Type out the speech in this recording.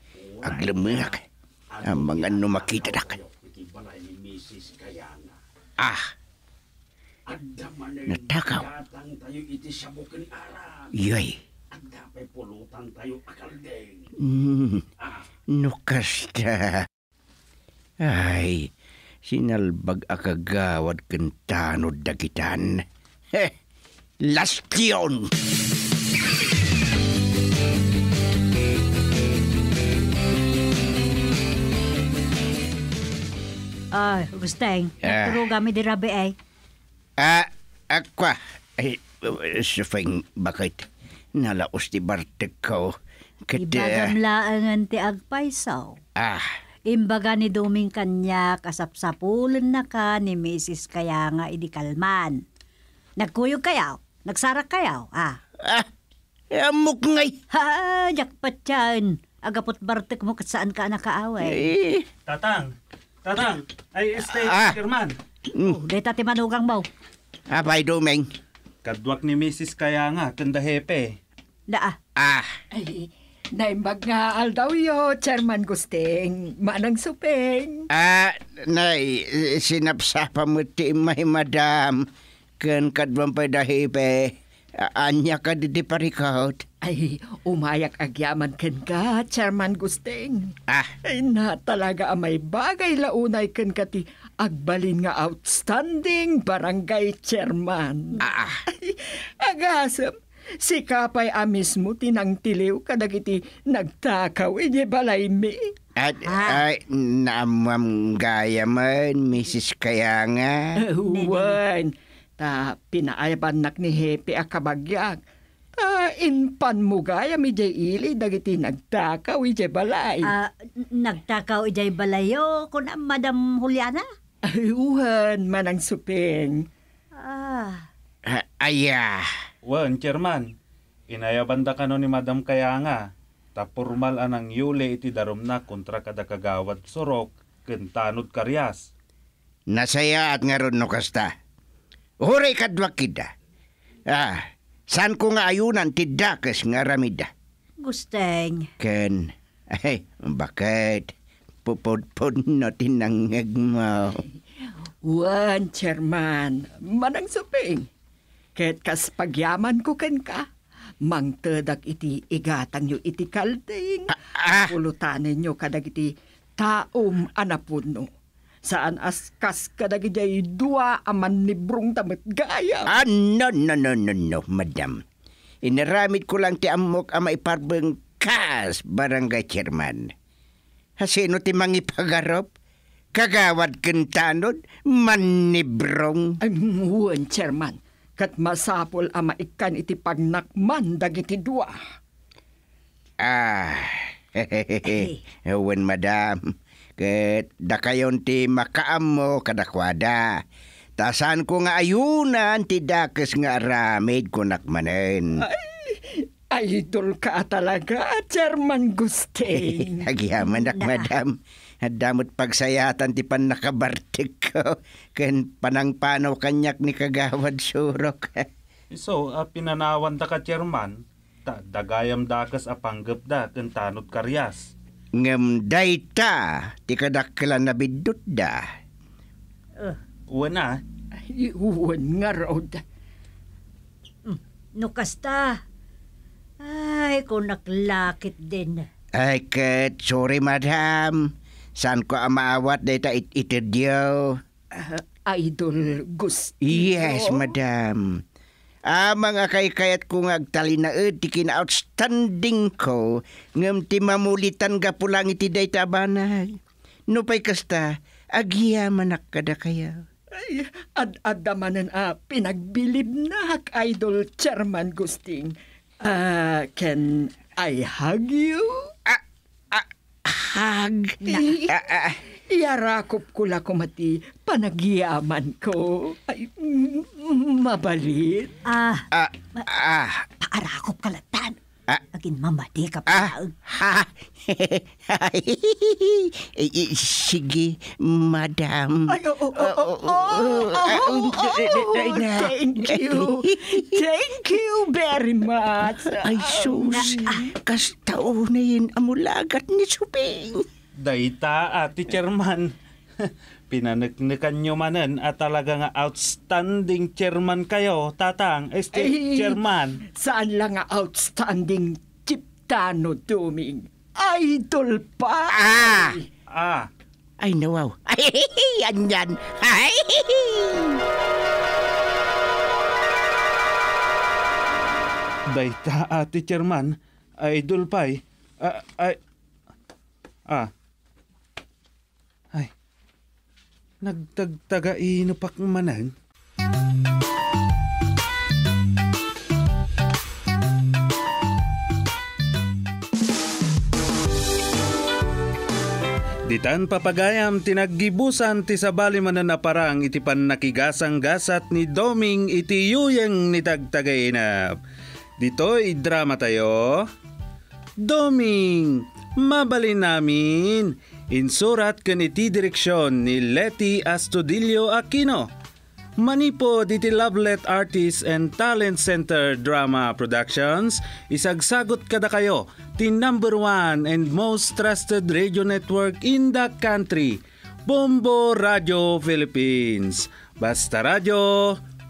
Aglamag. Ang mga ano makita dak. Ah, Natakaw. Ara. yoy. Adda pa'y pulutan tayo akaldeng. Hmm, Ah, nukasta. Ay, sinalbag akagawad kentanod dagitan. Heh, last yun. Ay, gusteng. Ah. Nagturo kami di rabi ay. Ah, akwa. Ay, sufeng bakit nalaos ti Bartek ko. Ibagam Kada, laangan ti agpaisaw. ah, Imbaga ni Duming kanya kasapsapulan na ka ni Mrs. Kaya nga idi kalman. Nagkuyog kayaw, nagsarak kayaw, ah. ah, amok ngay. Ha, jakpat yan. Agapot bartek mo kat saan ka nakaaway. Eh, Tatang! Tatang! Ay, este, Ah. chairman. Oh, deta ti manugang mo. abay dumeng. Kadwak ni Mrs. Kaya nga, kanda hepe. Da, ah. Ah, Ay, naimbag nga aldaw yo, Chairman Gusting. Manang supeng. ah, nay, sinapsapa mo ti may madam. Kan kadwan pa dahipe. Anya ka di di parikaut. Ay, umayak agyaman ken ka, Chairman Gusting. Ah, Ay na talaga may bagay launay ken kati agbalin nga outstanding barangay chairman. ah, Ay, agasem, si Kapay amis mo tinang tiliw kadagiti nagtakaw iti balay mi. At Ah. ay, namam gaya man, Mrs. Kaya nga. Uwan, ta pinaayaban nak ni Hepe a kabagyag. Ta inpan mo gaya mi jay ili dagiti nagtakaw iti balay. Ah, nagtakaw ijay balayo kun Madam Juliana. Ay, uwan, manang suping. Ah, Ah, Aya. Wan, chairman. Inayabanda ka no ni Madam Kaya nga. Ta formal anang yule iti darom na kontra kada kagawad surok, kentanod karyas. Nasaya at nga ron no kasta. Huray kadwa kida. Ah, saan ko nga ayunan tidakas nga ramida. gusteng. Ken, ay, bakit? Pupod-pod no tinangag mo. Uwan, chairman, manang suping. Ket kas pagyaman ko ken ka, mangtedak iti igatang yo iti kalding. Ah, Pulutanin nyo kadag iti taom anapuno. Saan askas kadagiti dua aman ni brong tamat gaya. Ah, no, no, no, no, no, madam. Inaramid ko lang ti amok ang maiparbeng kas barangay chairman. Hasino ti mangipagarop? Kagawad kentanod, manibrong. Ay muwan, chairman. Kat masapol ama ikan iti pagnakman dagiti dua. Ah, Ewan madam. Ket da kayon ti makaam mo kadakwada. Tasan ko nga ayunan ti dakes nga aramid ko nakmanen. Idol ka talaga, chairman Gusting. Agyaman nak madam. Damot pagsayatan ti pan nakabartik ko. Ken panangpanaw kanyak ni kagawad surok. So, uh, pinanawan da ka chairman, ta dagayam dakas apanggap da ken tanod karyas. Ngem dayta ti kadakkelan na bidut da. Uwan na, Ay, uwan nga raw. da. No kasta. Ay, kung naklakit din. Ay ket sorry madam. San ko ang maawat dayta it itedyo. Idol Gusting. Yes, madam. Ah, mga kay-kayat ko nga agtalinaed ti kin-outstanding ko ngem ti mamulitan ga pulang iti dayta banay. No pay kasta, agyaman nak kada kaya. Ay, ad-adamanan a pinagbilib na hak Idol Chairman Gusting. Ah, can I hug you? Ah, ah, hag. Ah, ah, Iarakop ko la kumati panagyaman ko. Ay, mm, mabalit. Ah, ah, ah, paarakop kalatan. Ah. Agin mamadi ka ah, pa. ha. Eh, eh, Sige, madam. Ay, oh, oh, oh, oh, oh, oh, oh, thank you. Thank you very much. Ay, sus. Kastao na yun amulagat ni Suping. dayta ati chairman. Pinanagnikan nyo manen at talaga nga outstanding chairman kayo, tatang, este Ay. chairman. Saan lang nga outstanding Chiptano Duming? Idol pa! Ah! Ah, Ay, nawaw. Ay, yan yan. Ay, dayta ati chairman, idol pay. Ah, ay, ah, ay, nagtagtaga inupak manan. Ditan papagayam tinaggibusan ti sabali manan na parang iti pan nakigasang gasat ni Doming iti yuyeng ni tagtagainap. Dito drama tayo. Doming, mabalin namin. Insurat kan iti direksyon ni Leti Astudillo Aquino. Manipo diti Lovelet Artists and Talent Center Drama Productions, isagsagot kada kayo, ti number one and most trusted radio network in the country, Bombo Radio Philippines. Basta Radio,